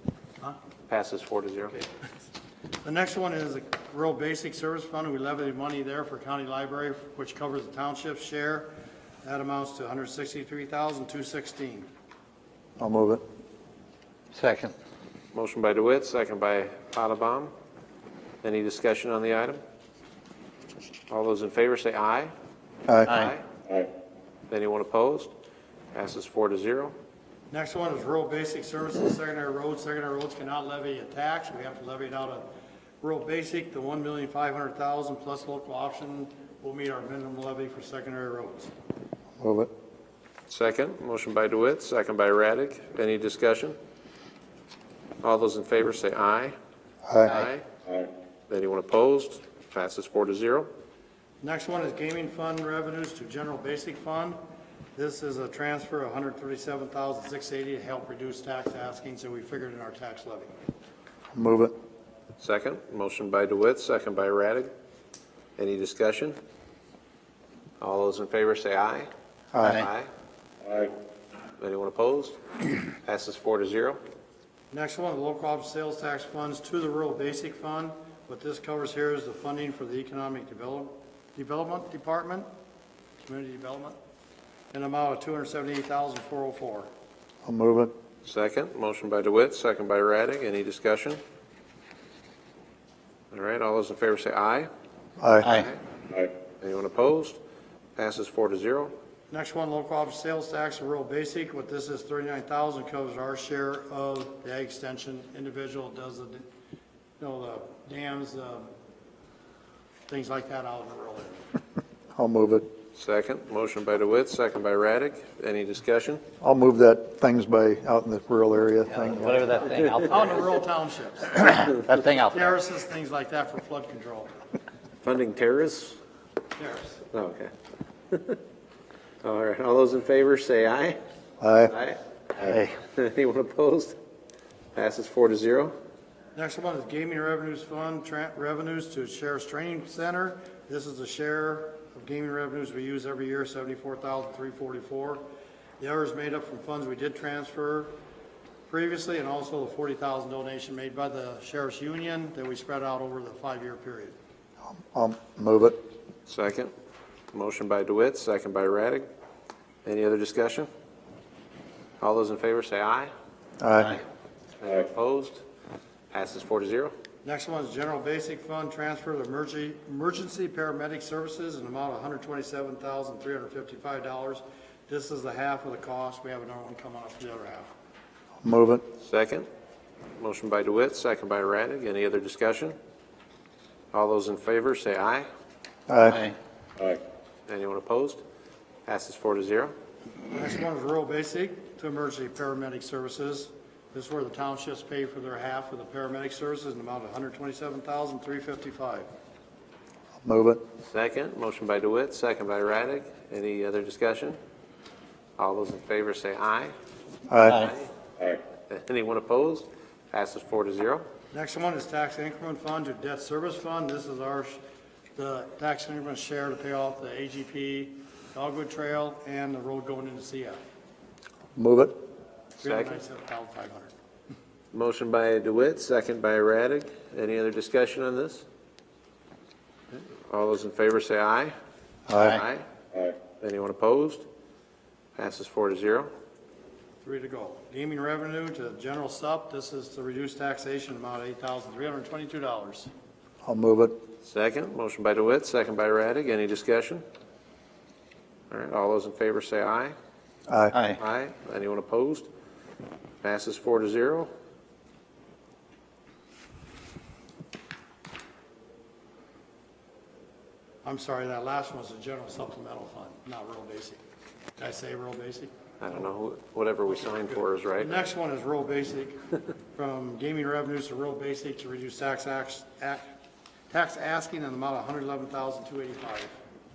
Passes four to zero. The next one is a rural basic service fund. We levied money there for county library, which covers the township's share. That amounts to 163,216. I'll move it. Second. Motion by DeWitt, second by Potabom. Any discussion on the item? All those in favor say aye. Aye. Aye. Aye. Anyone opposed? Passes four to zero. Next one is rural basic services, secondary roads. Secondary roads cannot levy a tax. We have to levy it out of rural basic, the 1,500,000 plus local option will meet our minimum levy for secondary roads. Move it. Second, motion by DeWitt, second by Raddick. Any discussion? All those in favor say aye. Aye. Aye. Anyone opposed? Passes four to zero. Next one is gaming fund revenues to general basic fund. This is a transfer of 137,680 to help reduce tax asking, so we figured in our tax levy. Move it. Second, motion by DeWitt, second by Raddick. Any discussion? All those in favor say aye. Aye. Aye. Anyone opposed? Passes four to zero. Next one, local option sales tax funds to the rural basic fund. What this covers here is the funding for the economic develop, development department, community development, an amount of 278,404. I'll move it. Second, motion by DeWitt, second by Raddick. Any discussion? All right, all those in favor say aye. Aye. Aye. Anyone opposed? Passes four to zero. Next one, local option sales tax, rural basic, what this is, thirty-nine thousand covers our share of the ag extension individual does the, you know, the dams, um, things like that out in the rural area. I'll move it. Second, motion by DeWitt, second by Raddick. Any discussion? I'll move that things by out in the rural area thing. Whatever that thing out Out in the there, rural townships, is. that thing out there. terraces, things like that for flood control, Funding terrorists? terrace. Oh, Okay. All right, all those in favor say aye. Aye. Aye. Aye. Anyone opposed? Passes four to zero. Next one is gaming revenues fund, tra- revenues to Sheriff's Training Center. This is the share of gaming revenues we use every year, seventy-four thousand, three forty-four. The other is made up from funds we did transfer previously, and also the forty thousand donation made by the Sheriff's Union that we spread out over the five-year period. I'll move it. Second. Motion by DeWitt, second by Raddick. Any other discussion? All those in favor say aye. Aye. Aye. Opposed? Passes four to zero. Next one is general basic fund, transfer to emergency, emergency paramedic services, an amount of hundred twenty-seven thousand, three hundred fifty-five dollars. This is the half of the cost. We have another one coming up for the other half. Move it. Second. Motion by DeWitt, second by Raddick. Any other discussion? All those in favor say aye. Aye. Aye. Aye. Anyone opposed? Passes four to zero. Next one is rural basic to emergency paramedic services. This is where the townships pay for their half of the paramedic services in the amount of $127,355. Move it. Second, motion by DeWitt, second by Raddick. Any other discussion? All those in favor say aye. Aye. Aye. Anyone opposed? Passes four to zero. Next one is tax increment fund to debt service fund. This is our, sh- the tax increment share to pay off the AGP, Dogwood Trail, and the road going into CF. Move it. Second. $397,500. Motion by DeWitt, second by Raddick. Any other discussion on this? All those in favor say aye. Aye. Aye. Anyone opposed? Passes four to zero. Three to go. Gaming revenue to general sup. This is to reduce taxation amount of $8,322. I'll move it. Second, motion by DeWitt, second by Raddick. Any discussion? All right, all those in favor say aye. Aye. Aye. Aye. Anyone opposed? Passes four to zero. I'm sorry, that last one's the general supplemental fund, not rural basic. Did I say rural basic? I don't know, who- whatever we signed for is The right. next one is rural basic, from gaming revenues to rural basic to reduce tax ax, ac- tax asking in the amount of hundred eleven thousand, two eighty-five.